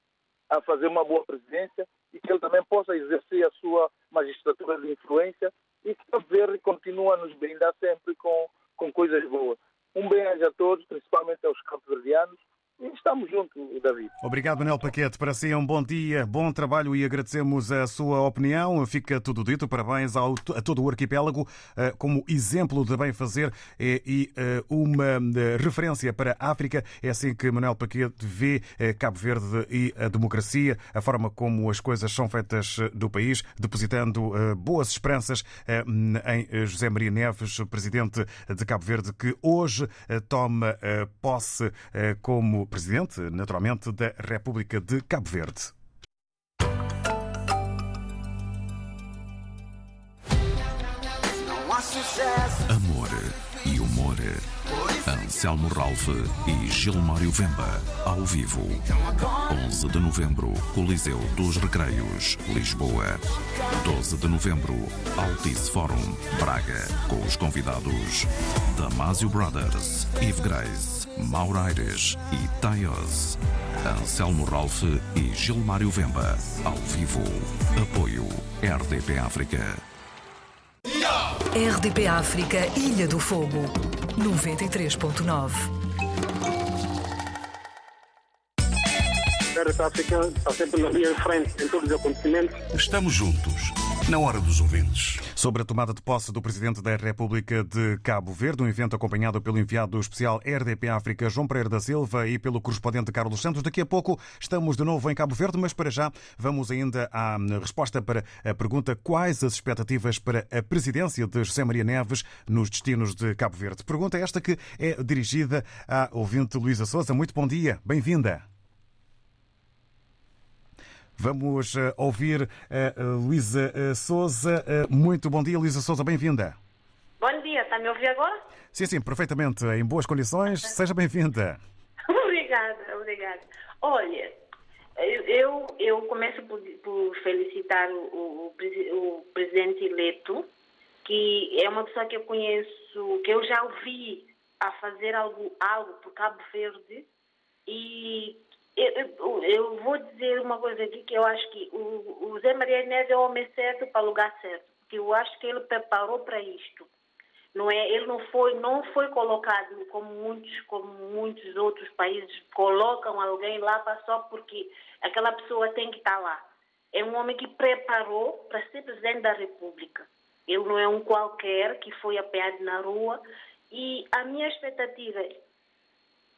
a fazer uma boa presidência e que ele também possa exercer a sua magistratura de influência e que Cabo Verde continue a nos brindar sempre com, com coisas boas. Um bem a todos, principalmente aos cabo-verdianos, e estamos juntos, David. Obrigado, Manel Paquete. Para si, um bom dia, bom trabalho e agradecemos a sua opinião. Fica tudo dito. Parabéns ao, a todo o arquipélago eh, como exemplo de bem fazer e eh, uma eh, referência para a África. É assim que Manel Paquete vê Cabo Verde e a democracia, a forma como as coisas são feitas do país, depositando boas esperanças em José Maria Neves, presidente de Cabo Verde, que hoje toma posse como presidente, naturalmente, da República de Cabo Verde. Amor e humor. Anselmo Ralph e Gilmário Vemba, ao vivo. 11 de novembro, Coliseu dos Recreios, Lisboa. 12 de novembro, Altice Forum, Braga, com os convidados Damasio Brothers, Eve Grace, Mauro Aires e Taios. Anselmo Ralph e Gilmário Vemba, ao vivo. Apoio RDP África. RDP África, Ilha do Fogo, 93.9. RDP África está sempre na linha de frente em todos os acontecimentos. Estamos juntos, na hora dos ouvintes. Sobre a tomada de posse do Presidente da República de Cabo Verde, um evento acompanhado pelo enviado especial RDP África, João Pereira da Silva, e pelo correspondente Carlos Santos. Daqui a pouco estamos de novo em Cabo Verde, mas para já vamos ainda à resposta para a pergunta quais as expectativas para a presidência de José Maria Neves nos destinos de Cabo Verde. Pergunta esta que é dirigida à ouvinte Luísa Souza. Muito bom dia, bem-vinda. Vamos uh, ouvir uh, Luísa uh, Souza. muito bom dia, Luísa Souza, bem-vinda. Bom dia, está a me ouvir agora? Sim, sim, perfeitamente, em boas condições. Seja bem-vinda. obrigada, obrigada. Olha, eu, eu começo por, por felicitar o, o, o, presidente eleito, que é uma pessoa que eu conheço, que eu já ouvi a fazer algo, algo por Cabo Verde e eu, eu, vou dizer uma coisa aqui que eu acho que o, o Zé Maria Neves é o homem certo para o lugar certo, porque eu acho que ele preparou para isto. Não é, ele não foi, não foi colocado como muitos, como muitos outros países colocam alguém lá só porque aquela pessoa tem que estar lá. É um homem que preparou para ser presidente da República. Ele não é um qualquer que foi apeado na rua e a minha expectativa